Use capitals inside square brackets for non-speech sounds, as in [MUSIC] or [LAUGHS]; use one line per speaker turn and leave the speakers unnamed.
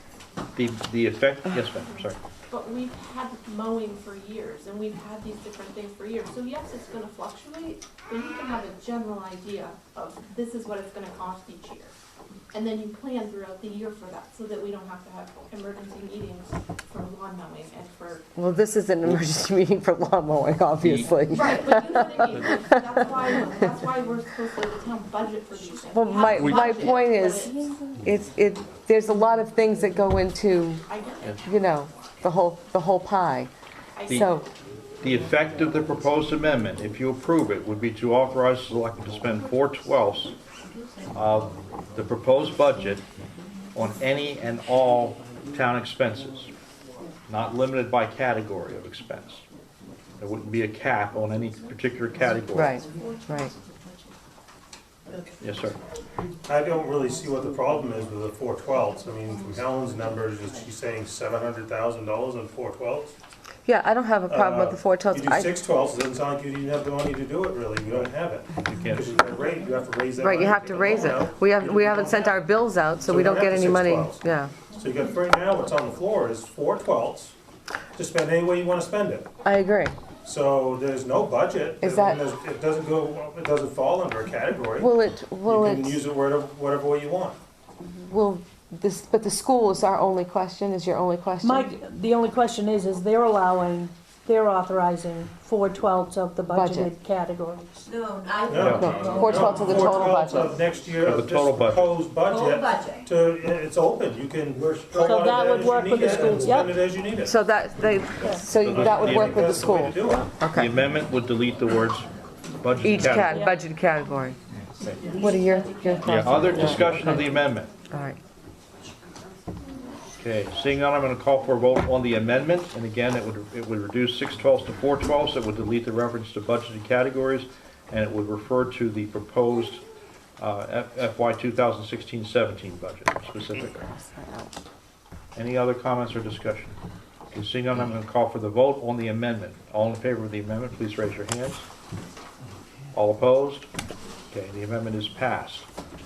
The, the effect, yes, ma'am, sorry.
But we've had mowing for years, and we've had these different things for years, so yes, it's gonna fluctuate, but you can have a general idea of this is what it's gonna cost each year. And then you plan throughout the year for that, so that we don't have to have emergency meetings for lawn mowing and for.
well, this is an emergency [LAUGHS] meeting for lawn mowing, obviously.
Right, but you know what I mean, that's why, that's why we're supposed to, the town budget for these things.
Well,
We have
my-
a
my
budget,
point
but
is-
it's-
It's, it, there's a lot of things that go into,
I get it,
you know, the whole, the whole pie.
I get it.
So,
The effect of the proposed amendment, if you approve it, would be to authorize the selectmen to spend four twelfths of the proposed budget on any and all town expenses, not limited by category of expense. There wouldn't be a cap on any particular category.
right, right.
Yes, sir.
I don't really see what the problem is with the four twelves. I mean, from Helen's numbers, is she saying seven hundred thousand dollars on four twelves?
Yeah, I don't have a problem with the four
Uh, You
twelfths.
do
I-
six twelves, it doesn't sound like you didn't have the money to do it, really. You don't have it.
can't.
Because you gotta raise- you have to raise that
Right, you
money
have
get
to
the
raise
loan
it.
out.
We haven't,
You
we
don't
haven't sent
have
our bills out, so we don't get any money. Yeah,
it. So you got, right now, what's on the floor is four twelves to spend any way you wanna spend it.
I agree.
So there's no budget.
Is
I mean,
that-
there's- It doesn't go, it doesn't fall under a category.
Will it, will
You can use
it,
it whatever, whatever way you want.
will this, but the school is our only question, is your only question?
Mike, the only question is, is they're allowing, they're authorizing four twelfths of the budgeted
Budget.
categories.
No, I,
No.
No, four twelfths of the
Four
total
twelfths
budget.
of next year,
Of the
of this
total budget.
proposed
Total
budget,
budget.
to, uh, it's open, you can pull
So
out
that
of it
would
as
work
you need
with the
it and
schools,
spend
yep.
it as you need it.
So that, they, so that would work with the
That's
school?
way to do it.
The
Okay.
amendment would delete the words budget.
Each
category.
cat, budget category. What are your, your thoughts?
Yeah, other discussion of the amendment.
All right.
Okay, seeing none, I'm going to call for a vote on the amendment, and again, it would, it would reduce six twelfths to four twelfths, it would delete the reference to budgeted categories, and it would refer to the proposed uh, F- FY 2016-17 budget specifically. Any other comments or discussion? Okay, Seeing none, I'm going to call for the vote on the amendment. All in favor of the amendment, please raise your hands. All opposed? Okay, the amendment is passed.